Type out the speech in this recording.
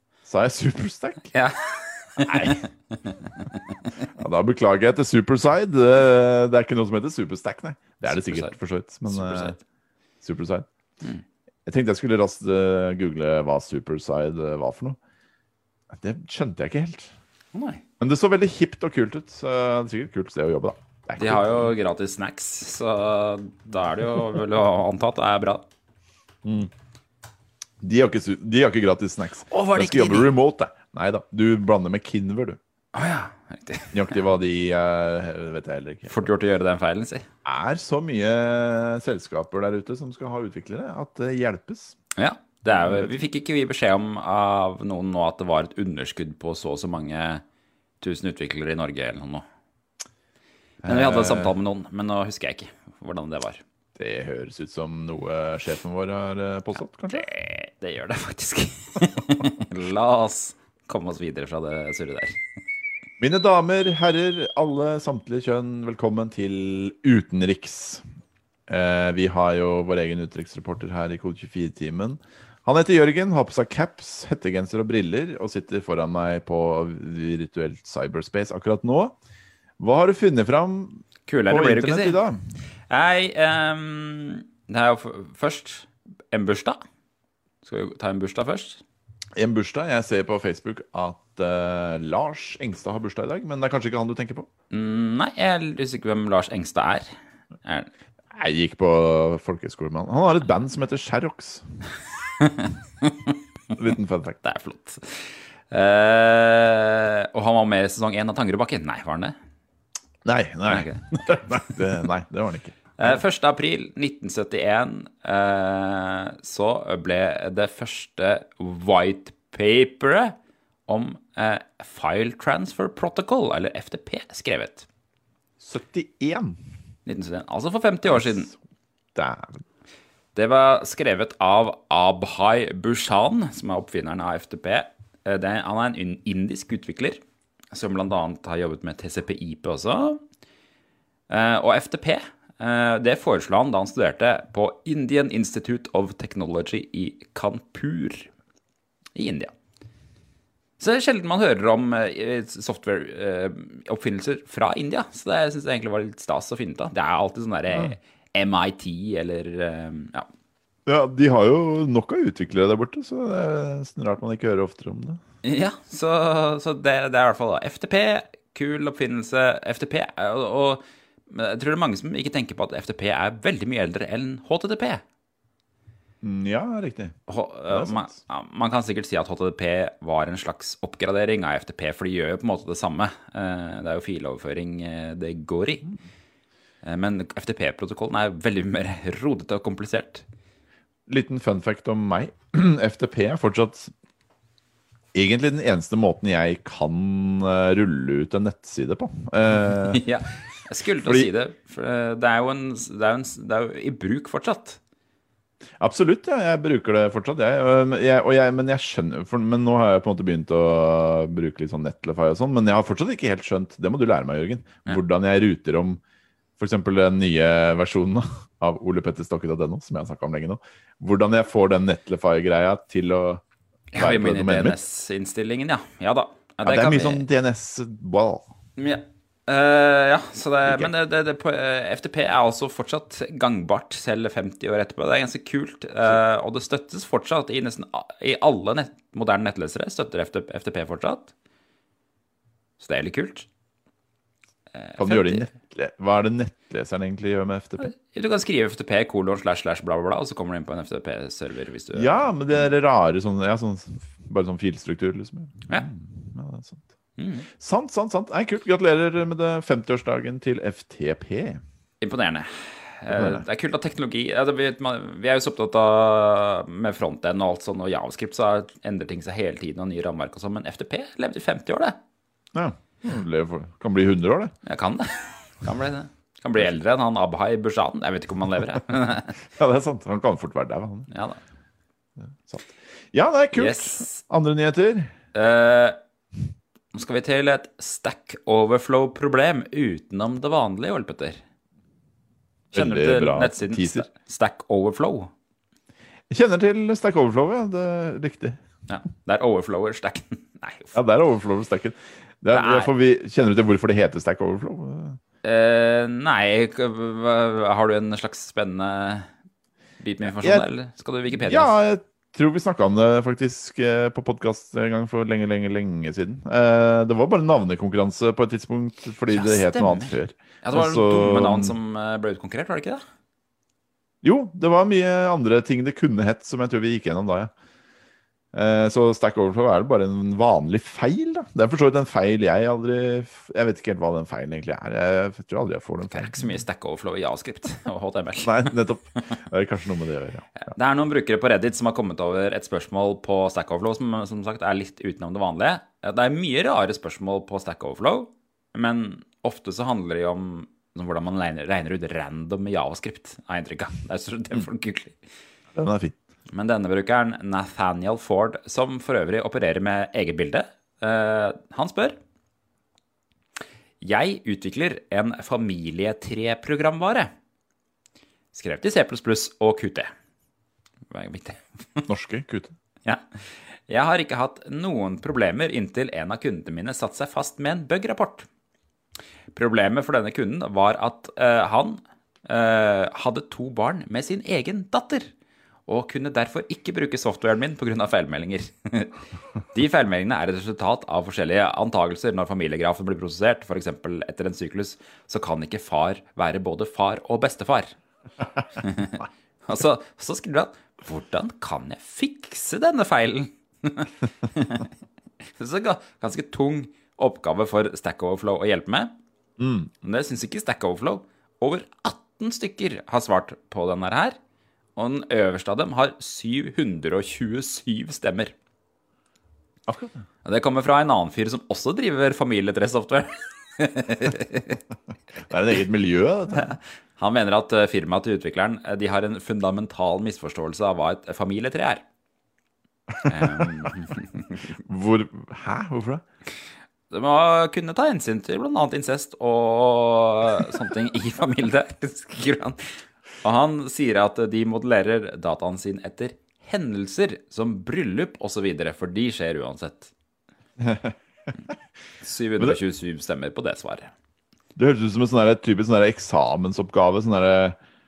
Sa jeg Superstack? Ja. Nei. Ja, da beklager jeg til Superside. Det, er ikke noe som heter Superstack, nei. Det er det sikkert, Superside. for så vidt. Men Superside. eh, Superside. Jeg tenkte jeg skulle raskt eh, google hva Superside eh, var for noe. Det skjønte jeg ikke helt. Nei. Men det så veldig hipt og kult ut. Så det er sikkert kult sted å jobbe, da. Det De har jo gratis snacks, så da er det jo vel å anta at det er bra. De har ikke, de har ikke gratis snacks. Å, var det jeg skal jobbe de? remote, jeg. Nei da. Du blander med Kinver, du. Å ja, riktig. Nøyaktig hva de uh, vet jeg heller ikke. Fort gjort å gjøre den feilen, si. er så mye selskaper der ute som skal ha utviklere, at det hjelpes. Ja. Det er vi fikk ikke vi beskjed om av noen nå at det var et underskudd på så og så mange tusen utviklere i Norge eller noe. Men vi hadde en samtale med noen, men nå husker jeg ikke hvordan det var. Det høres ut som noe sjefen vår har eh, påstått, kanskje? Det, det gjør det faktisk. La oss komme oss videre fra det surret der. Mine damer, herrer, alle samtlige kjønn, velkommen til Utenriks. Eh, vi har jo vår egen utenriksreporter her i Kode 24-timen. Han heter Jørgen, har på seg caps, hettegenser og briller og sitter foran meg på virtuelt cyberspace akkurat nå. Hva har du funnet fram Kulere på internett si. i dag? Nei, um, det er jo først en bursdag. Skal vi ta en bursdag først? En bursdag. Jeg ser på Facebook at uh, Lars Engstad har bursdag i dag, men det er kanskje ikke han du tenker på? Mm, Nei, jeg er ikke hvem Lars Engstad er. er Jeg gikk på folkehøyskole med han. Han har et band som heter Sherrox. Liten fun fact. det er flott. Uh, og han var med i sesong én av Tangerudbakken. Nei, var han det? Nei, nei. Okay. nei, det, nei, det var den ikke. Eh, 1. april 1971 eh, så ble det første white paperet om eh, File Transfer Protocol, eller FTP, skrevet. 71. 1971, altså for 50 år siden. Dæven. Det var skrevet av Abhai Bushan, som er oppfinneren av FTP. Eh, Det han er en indisk utvikler som bl.a. har jobbet med TCP-IP også. Eh, Og FTP eh, det foreslo han da han studerte på Indian Institute of Technology i Kanpur i India. Så det er sjelden man hører om eh, software-oppfinnelser fra India. Så det syns jeg egentlig var litt stas å finne ut av. Det er alltid sånn derre MIT eller ja. Ja, de har jo nok av utviklere der borte, så det er nesten rart man ikke hører oftere om det. Ja, så, så det, det er i hvert fall da. FTP, kul oppfinnelse. FTP, og, og jeg tror det er mange som ikke tenker på at FTP er veldig mye eldre enn HTTP. Mm, Ja, riktig. H sant. man, man kan sikkert si at HTTP var en slags oppgradering av FTP, for de gjør jo på en måte det samme. Eh, Det er jo filoverføring eh, det går i. Eh, Men FTP-protokollen er veldig mer rodete og komplisert. Liten fun fact om meg. FTP er fortsatt egentlig den eneste måten jeg kan eh, rulle ut en nettside på. Eh, Ja, jeg skulle til å si det. For eh, det er jo, en, det er en, det er jo i bruk fortsatt. Absolutt, ja. Jeg bruker det fortsatt, jeg. Jeg, og jeg men jeg skjønner for, Men nå har jeg på en måte begynt å bruke litt sånn Netlify og sånn, men jeg har fortsatt ikke helt skjønt, det må du lære meg, Jørgen, hvordan jeg ruter om f.eks. den nye versjonen av olepetterstokke.no, som jeg har snakka om lenge nå. Hvordan jeg får den Netlify-greia til å Ja, vi må inn i. DNS-innstillingen, ja. Ja da. Ja, Ja, det er mye vi- sånn DNS wow. Ja. Uh, ja, så det, okay. men det, det, det, på, uh, FTP er altså fortsatt gangbart selv 50 år etterpå. Det er ganske kult. Uh, og det støttes fortsatt i nesten i alle nett, moderne nettlesere. Støtter FTP, FTP fortsatt. Så det er litt kult. Kan du gjøre det i. Hva er det nettleseren egentlig gjør med FTP? Du kan skrive FTP kolon slash slash bla, bla, bla, og så kommer du inn på en FTP-server hvis du Ja, men det er rare sånn, ja, sånn Bare sånn filstruktur, liksom. Ja. Ja, det er sant. Mm. Sant, sant, sant. Nei, kult. Gratulerer med det 50-årsdagen til FTP. Imponerende. Eh, Det er kult at teknologi altså, vi, vi er jo så opptatt av med frontend og alt sånn, og javascript så endrer ting seg hele tiden, og nye rammeverk og sånn, men FTP levde i 50 år, det. Ja. Lever Kan bli 100 år, det. Jeg kan det. Kan bli det. Kan bli eldre enn han Abhai Bushan. Jeg vet ikke om han lever, jeg. Ja, det er sant. Han kan fort være der. Han. ja da. Ja, Ja, det er kult. Yes. Andre nyheter? Eh, nå skal vi til et Stack Overflow-problem utenom det vanlige, Ole Petter. Kjenner du til nettsiden teaser. Stack Overflow? Jeg kjenner til Stack Overflow, ja. Det er riktig. Ja, der overflower stacken. Nei, uff. Ja, der er Overflow stacken. Det er, Det er- vi, kjenner du til hvorfor det heter Stack Overflow? Uh, nei, har du en slags spennende bit med informasjon, Jeg- eller skal du Wikipedia? Ja, jeg tror vi snakka om det faktisk eh, på podkast en gang for lenge, lenge, lenge siden. Uh, Det var bare navnekonkurranse på et tidspunkt fordi Ja, det het noe annet før. Ja, det var Også, dumme navn som ble utkonkurrert, var det ikke det? Jo, det var mye andre ting det kunne hett som jeg tror vi gikk gjennom da, ja. Eh, Så Stack Overflow er det bare en vanlig feil, da. Det er for så vidt en feil jeg aldri Jeg vet ikke helt hva den feilen egentlig er. Jeg tror aldri jeg får den Det er ikke så mye stack overflow i javascript og HTML. Nei, nettopp. Det er kanskje noe med det å gjøre. Ja. Det er noen brukere på Reddit som har kommet over et spørsmål på Stack Overflow som som sagt er litt utenom det vanlige. Det er mye rare spørsmål på Stack Overflow, men ofte så handler det om hvordan man regner, regner ut random med javascript, har jeg inntrykk av. Det er så det folk googler. Den er fin. Men denne brukeren, Nathaniel Ford, som for øvrig opererer med eget bilde, eh, han spør Jeg utvikler en familietreprogramvare. Skrevet i C og Qt. Det er viktig. Norske QT. Ja. Jeg har ikke hatt noen problemer inntil en av kundene mine satte seg fast med en bug-rapport. Problemet for denne kunden var at uh, han uh, hadde to barn med sin egen datter, og kunne derfor ikke bruke softwaren min pga. feilmeldinger. De feilmeldingene er et resultat av forskjellige antagelser. Når familiegrafen blir prosessert, f.eks. etter en syklus, så kan ikke far være både far og bestefar. Og så, så skriver han Hvordan kan jeg fikse denne feilen? det er en ganske tung oppgave for Stack Overflow å hjelpe med. Men det syns ikke Stack Overflow. Over 18 stykker har svart på denne her. Og den øverste av dem har 727 stemmer. Akkurat det. Det kommer fra en annen fyr som også driver familietresoftware. Det er et eget miljø, dette. Han mener at eh, firmaet til utvikleren eh, de har en fundamental misforståelse av hva et familietre er. Hvor Hæ? Hvorfor det? Det må kunne ta hensyn til bl.a. incest og sånne ting i familie. Og han sier at de modellerer dataen sin etter hendelser som bryllup osv., for de skjer uansett. 727 stemmer på det svaret. Det høres ut som en sånn der, typisk sånn der eksamensoppgave. Sånn derre